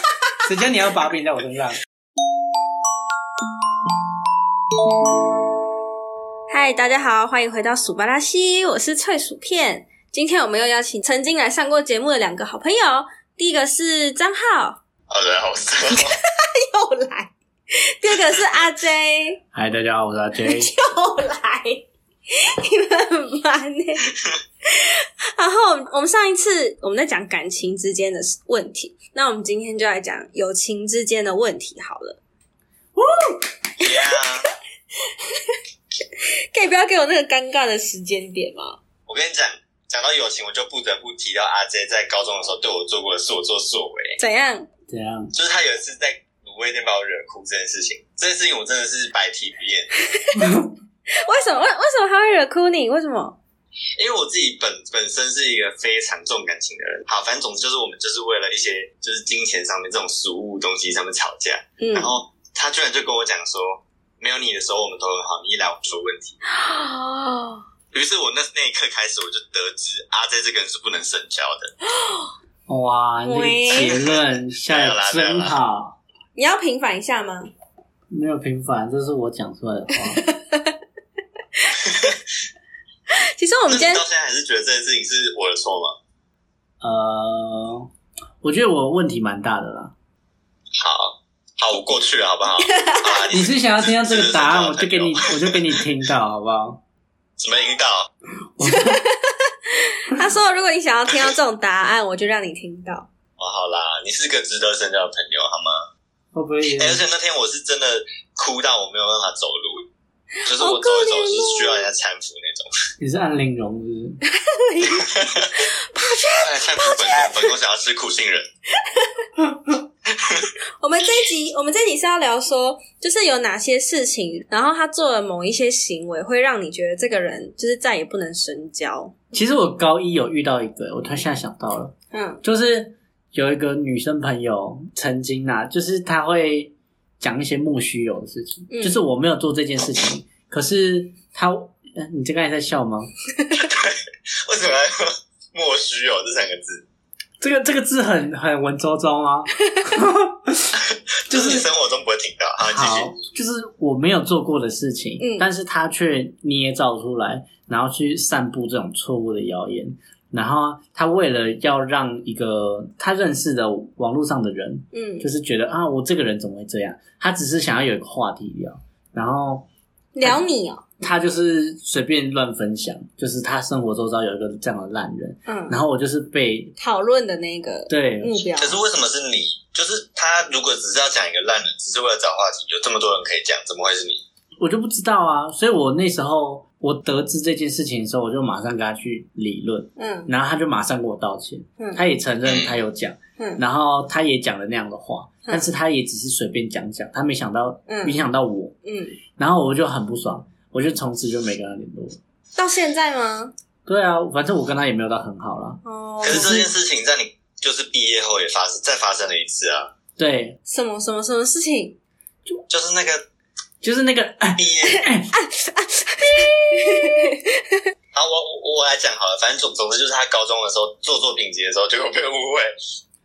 谁叫你要把柄在我身上？嗨，大家好，欢迎回到数巴拉西，我是脆薯片。今天我们又邀请曾经来上过节目的两个好朋友，第一个是张浩，好人好事，又来；第二个是阿 J，嗨，大家好，我是阿 哎 J，又来。你们很烦呢、 然后我们上一次我们在讲感情之间的问题，那我们今天就来讲友情之间的问题好了。呀！可以不要给我那个尴尬的时间点吗？我跟你讲，讲到友情，我就不得不提到阿 J 在高中的时候对我做过的所作所为，怎样？怎 样？就是他有一次在卤味店把我惹哭这件事情，这件事情我真的是百提不厌，为什么？为为什么他会惹哭你？为什么？因为我自己本本身是一个非常重感情的人。好，反正总之就是我们就是为了一些就是金钱上面这种俗物东西上面吵架，嗯然后他居然就跟我讲说，没有你的时候我们都很好，你一来我们出问题。哦，于是我那那一刻开始，我就得知阿 J 这个人是不能深交的。哇，这个喂结论下的真好，你要平反一下吗？没有平凡，这是我讲出来的话，其实我们今天到现在还是觉得这件事情是我的错吗？呃，我觉得我问题蛮大的 啦，好，好，我过去了，好 不好？好啦你是想要听 到这个答案，我就给你，是我就给你听到，好不好？什么引导？他说，如果你想要听到这种答案，我就让你听到。哦，好啦，你是个值得深交的朋友，好嗯吗？会不会有哎点而且那天我是真的哭到我没有办法走路，就是好我可走一走怜哦是需要人家搀扶那种。你是按玲珑，是不是？哎搀扶本宫，本宫想要吃苦杏仁。我们这一集，我们这一集是要聊说，就是有哪些事情，然后他做了某一些行为，会让你觉得这个人就是再也不能深交。其实我高一有遇到一个，我突然现在想到了，嗯，就是有一个女生朋友曾经啊，就是她会讲一些莫须有的事情，嗯就是我没有做这件事情，可是她，呃你这刚才在笑吗？为什么要用莫须有这三个字？这个这个字很很文绉绉啊， 就就是你是生活中不会听到。好，你啊继好续。，就是我没有做过的事情，嗯但是她却捏造出来，然后去散布这种错误的谣言。然后她为了要让一个她认识的网络上的人，嗯就，是觉得啊，我这个人怎么会这样？他只是想要有一个话题聊，然后聊你哦、他就是随便乱分享，就是他生活周遭有一个这样的烂人，嗯，然后我就是被讨论的那个对，目标可，是为什么是你？就是他如果只是要讲一个烂人，只是为了找话题，有这么多人可以讲，怎么会是你？我就不知道啊，所以我那时候我得知这件事情的时候，我就马上跟他去理论，嗯然后他就马上跟我道歉，嗯他也承认他有讲，嗯然后他也讲了那样的话，嗯但是他也只是随便讲讲，他没想到嗯没想到我，嗯，然后我就很不爽，我就从此就没跟他联络了。到现在吗？对啊，反正我跟他也没有到很好啦。哦可，是这件事情在你就是毕业后也发生，再发生了一次啊，对，什么什么什么事情？就是那个就是那个， 哎 毕业。啊 好，我我我来讲好了，反正总总之就是他高中的时候做作品集的时候，结果被误会，